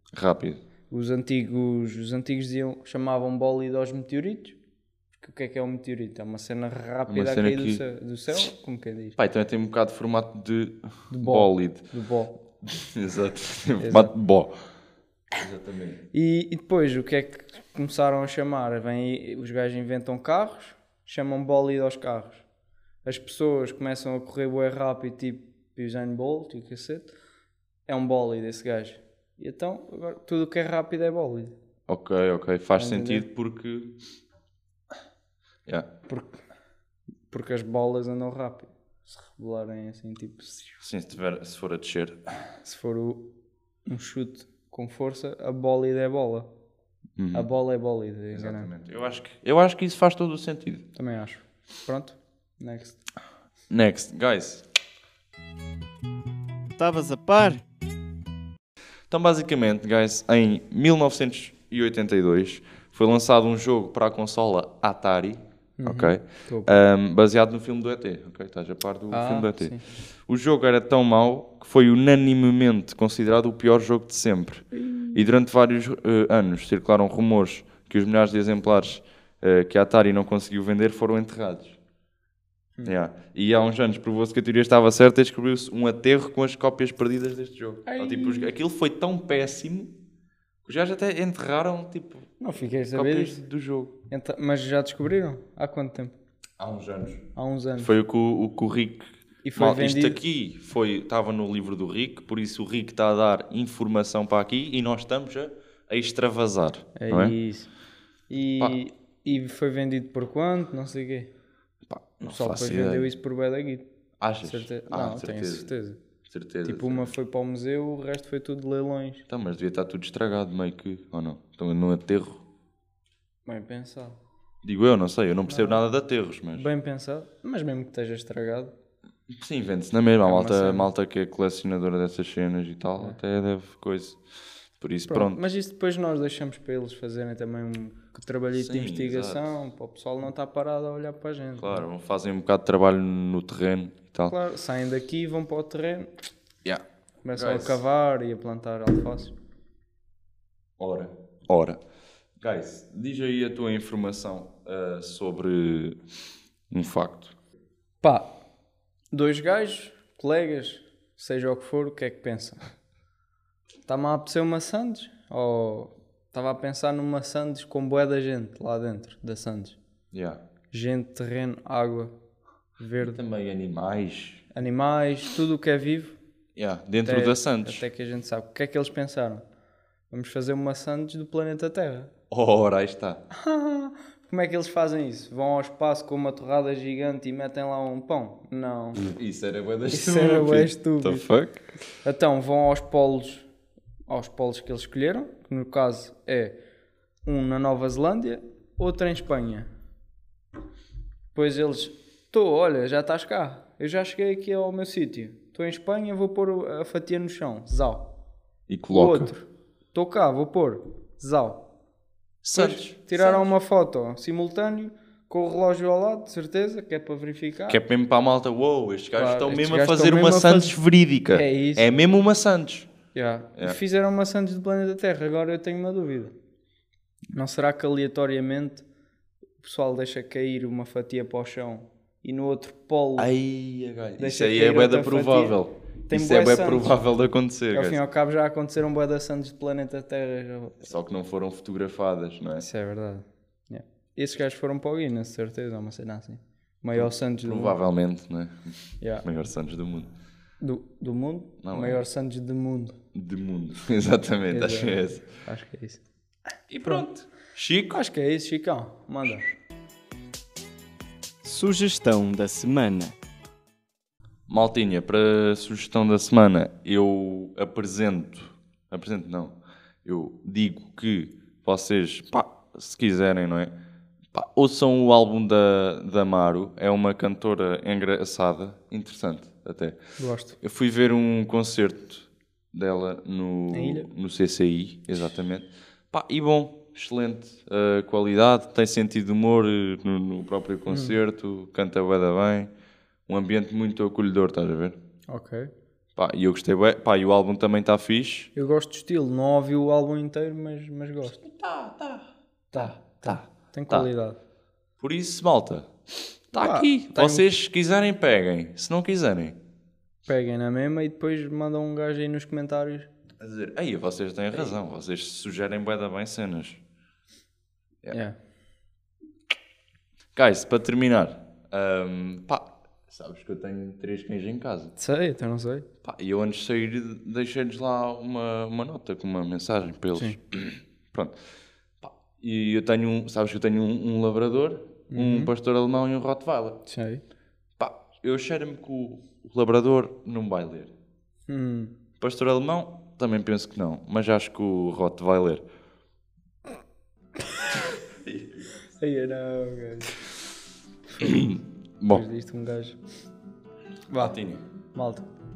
Rápido. Os antigos, os antigos diziam, chamavam bólide aos meteoritos. Porque o que é que é um meteorito? É uma cena rápida cena a cair que- do, céu, do céu, como quem diz? Pá, então tem um bocado de formato de, bólide. Do bó. Exato. Tem formato de bó. E, e depois, o que é que começaram a chamar? Vem, aí- os gajos inventam carros, chamam bólide aos carros. As pessoas começam a correr bem rápido, tipo Usain Bolt e o cacete. É um bólide esse gajo. E então, agora, tudo o que é rápido é bólide. Ok, ok. Faz sentido porque. Yeah. Porque, porque as bolas andam rápido. Se rebolarem assim, tipo, se Sim, se, tiver, se for a descer. se for o- um chute com força, a bólida é bola. A bola é bólida, enganei. Eu acho, que, eu acho que isso faz todo o sentido. Também acho. Pronto, next. Next, guys. Estavas a par? Então, basicamente, guys, em 1982 foi lançado um jogo para a consola Atari, Uhum. ok? Tô. Um, baseado no filme do ET, ok? Estás a par do Ah, filme do ET. sim. O jogo era tão mau que foi unanimemente considerado o pior jogo de sempre. E durante vários eh, anos circularam rumores que os milhares de exemplares eh, que a Atari não conseguiu vender foram enterrados. Yeah. E há uns anos provou-se que a teoria estava certa e descobriu-se um aterro com as cópias perdidas deste jogo. Ou, tipo, os- aquilo foi tão péssimo que os gajos até enterraram tipo, Não fiquei a saber cópias isto. do jogo. Então- mas já descobriram? Há quanto tempo? Há uns anos. Há uns anos. Foi o que o, o que o Rick. E foi isto vendido? aqui foi, estava no livro do Rick, por isso o Rick está a dar informação para aqui e nós estamos a, a extravasar. É não é? isso. E, e foi vendido por quanto? Não sei o quê. Pá, O não pessoal faço depois ideia. Ah, vendeu isso por bué da guita. Achas? Certeza. Ah, não, tenho certeza. certeza. Tipo, uma foi para o museu, o resto foi tudo leilões. Então, mas devia estar tudo estragado, meio que, ou não? Estão num aterro. Bem pensado. Digo eu, não sei, eu não percebo nada de aterros, mas. Bem pensado, mas mesmo que esteja estragado. Sim, vende-se na mesma. A malta, cena. É. a malta que é colecionadora dessas cenas e tal, até deve coisa. Por isso, Pronto. pronto. Mas isso depois nós deixamos para eles fazerem também um trabalhito Sim, de investigação, para o pessoal não estar parado a olhar para a gente. Claro, fazem um bocado de trabalho no terreno e tal. Claro, saem daqui, vão para o terreno, Yeah. começam Guys. a cavar e a plantar alface. Ora. Ora. Guys, diz aí a tua informação ah, sobre um facto. Pá, dois gajos, colegas, seja o que for, o que é que pensam? Está-me a apetecer uma Sandes? Ou estava a pensar numa Sandes com bué da gente lá dentro da Sandes? Yeah. Gente, terreno, água, verde, Também animais. animais, tudo o que é vivo. Yeah. Dentro até- da Santos. Até que a gente sabe. O que é que eles pensaram? Vamos fazer uma Sandes do planeta Terra. Ora, aí está. Como é que eles fazem isso? Vão ao espaço com uma torrada gigante e metem lá um pão? Não. Isso era bué da Isso era bué estúpido. The fuck? Então vão aos polos, aos polos que eles escolheram, que no caso é um na Nova Zelândia, outro em Espanha. Depois eles, tô, olha, já estás cá, eu já cheguei aqui ao meu sítio, estou em Espanha, vou pôr o- a fatia no chão, zau. E O coloca. Outro, estou cá, vou pôr, zau. Santos. Tiraram uma foto simultâneo com o relógio ao lado, de certeza, que é para verificar. Que é mesmo para a malta, uou, estes gajos Claro, estão estes mesmo a gajos fazer estão uma mesmo a Santos verídica. É isso. É mesmo uma Santos. Yeah. E Yeah. Fizeram uma Santos do planeta Terra. Agora eu tenho uma dúvida. Não será que aleatoriamente o pessoal deixa cair uma fatia para o chão e no outro polo, Ai, galho. Isso Deixa aí cair é bué da outra provável. Tem Isso bué é bué Santos. provável de acontecer, ao fim e guys. ao cabo já aconteceram bué da Santos do planeta Terra. já- Só que não foram fotografadas, não é? Isso é verdade. Yeah. Esses gajos foram para o Guinness, de certeza, uma cena assim. Maior Santos do mundo. Provavelmente, não é? Yeah. Maior Santos do mundo. Do, do mundo? Não, é. Maior Santos do mundo. De mundo. Exatamente, acho que é essa. Acho que é isso. E pronto. Chico. Acho que é isso, Chicão. Manda. Sugestão da semana. Maltinha, para a sugestão da semana, eu apresento. Apresento não. Eu digo que vocês, pá, se quiserem, não é? Pá, ouçam o álbum da, da Maru. É uma cantora engraçada, interessante até. Gosto. Eu fui ver um concerto dela no, Na ilha? no CCI, exatamente. Pá, e bom, excelente uh, qualidade, tem sentido de humor uh, no, no próprio concerto, canta bué da bem, um ambiente muito acolhedor, estás a ver? Ok. Pá, e eu gostei bué. Pá, e o álbum também está fixe. Eu gosto do estilo, não ouvi o álbum inteiro, mas, mas gosto. Tá, tá. Tem Tá. qualidade. Por isso, malta, está Pá, aqui. tem um- Vocês se quiserem, peguem. Se não quiserem, Peguem na mesma e depois mandam um gajo aí nos comentários. a dizer, aí vocês têm razão, vocês sugerem bué da bem cenas. Yeah. Guys, para terminar, ahm, pá, sabes que eu tenho três cães em casa. Sei, até não sei. Pá, e eu antes de sair deixei-lhes lá uma, uma nota com uma mensagem para eles. Sim. Pronto. Pá, e eu tenho, um, sabes que eu tenho um, um labrador, Uhum. um pastor alemão e um Rottweiler. Sei. Pá, eu cheiro-me que o, o labrador não vai ler. Hum. Pastor alemão, também penso que não, mas acho que o Rottweiler. Aí não, gajo. Bom, Depois disto um gajo. Vá, Batinho, malta.